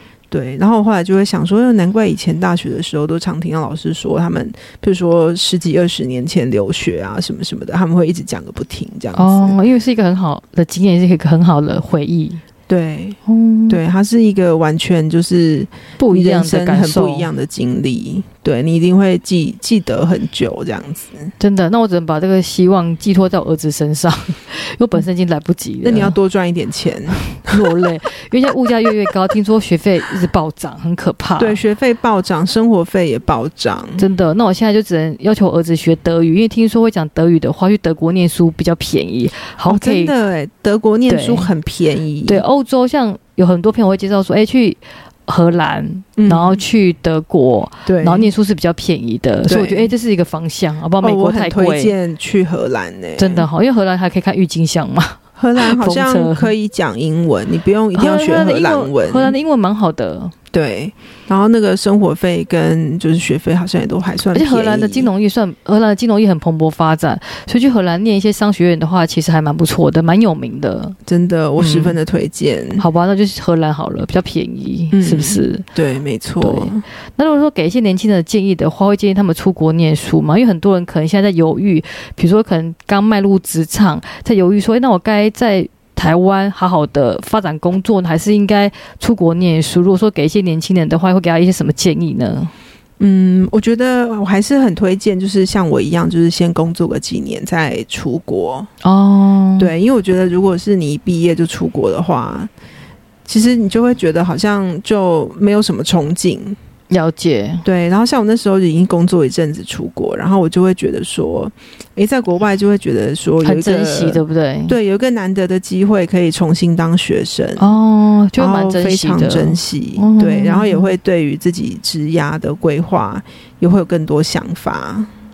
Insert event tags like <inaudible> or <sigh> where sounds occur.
对，然后我后来就会想说，难怪以前大学的时候都常听到老师说，他们比如说十几二十年前留学啊什么什么的，他们会一直讲个不停这样子。哦，因为是一个很好的经验，是一个很好的回忆。对，哦，对，它是一个完全就是不一人样的生感很受，不一样的经历，对你一定会记记得很久这样子。真的，那我只能把这个希望寄托在我儿子身上， <laughs> 因为我本身已经来不及了。那你要多赚一点钱，落泪， <laughs> 因为现在物价越来越高，听说学费一直暴涨，很可怕。对，学费暴涨，生活费也暴涨。真的。那我现在就只能要求我儿子学德语，因为听说会讲德语的话，去德国念书比较便宜，好哦像可以真的哎，德国念书对很便宜，对，欧洲像有很多朋友会介绍说，哎、去荷兰，嗯然后去德国，对，然后念书是比较便宜的，所以我觉得哎、这是一个方向，啊好不好？哦美我国很太推贵，荐去荷兰呢，真的好，因为荷兰还可以看郁金香嘛，荷兰好风像车可以讲英文，你不用一定要学荷兰文。 <laughs> 荷兰的英文蛮好的，对，然后那个生活费跟就是学费好像也都还算而便且宜。荷兰的金融业算，荷兰的金融业很蓬勃发展，所以去荷兰念一些商学院的话，其实还蛮不错的，蛮有名的。真的，我嗯十分的推荐。好吧，那就是荷兰好了，比较便宜，嗯是不是？对，没错对，那如果说给一些年轻人的建议的话，会建议他们出国念书嘛？因为很多人可能现在在犹豫，比如说可能刚迈入职场，在犹豫说，哎诶那我该在台湾好好的发展工作呢，还是应该出国念书？如果说给一些年轻人的话，会给他一些什么建议呢？嗯，我觉得我还是很推荐，就是像我一样，就是先工作个几年再出国。哦，，对，因为我觉得如果是你一毕业就出国的话，其实你就会觉得好像就没有什么憧憬。了解，对，然后像我那时候已经工作一阵子出国，然后我就会觉得说，诶，在国外就会觉得说有一很个珍惜，对不对？，对，有一个难得的机会可以重新当学生，哦，就然会蛮后珍非惜常的，珍惜，嗯对，然后也会对于自己职涯的规划也会有更多想法，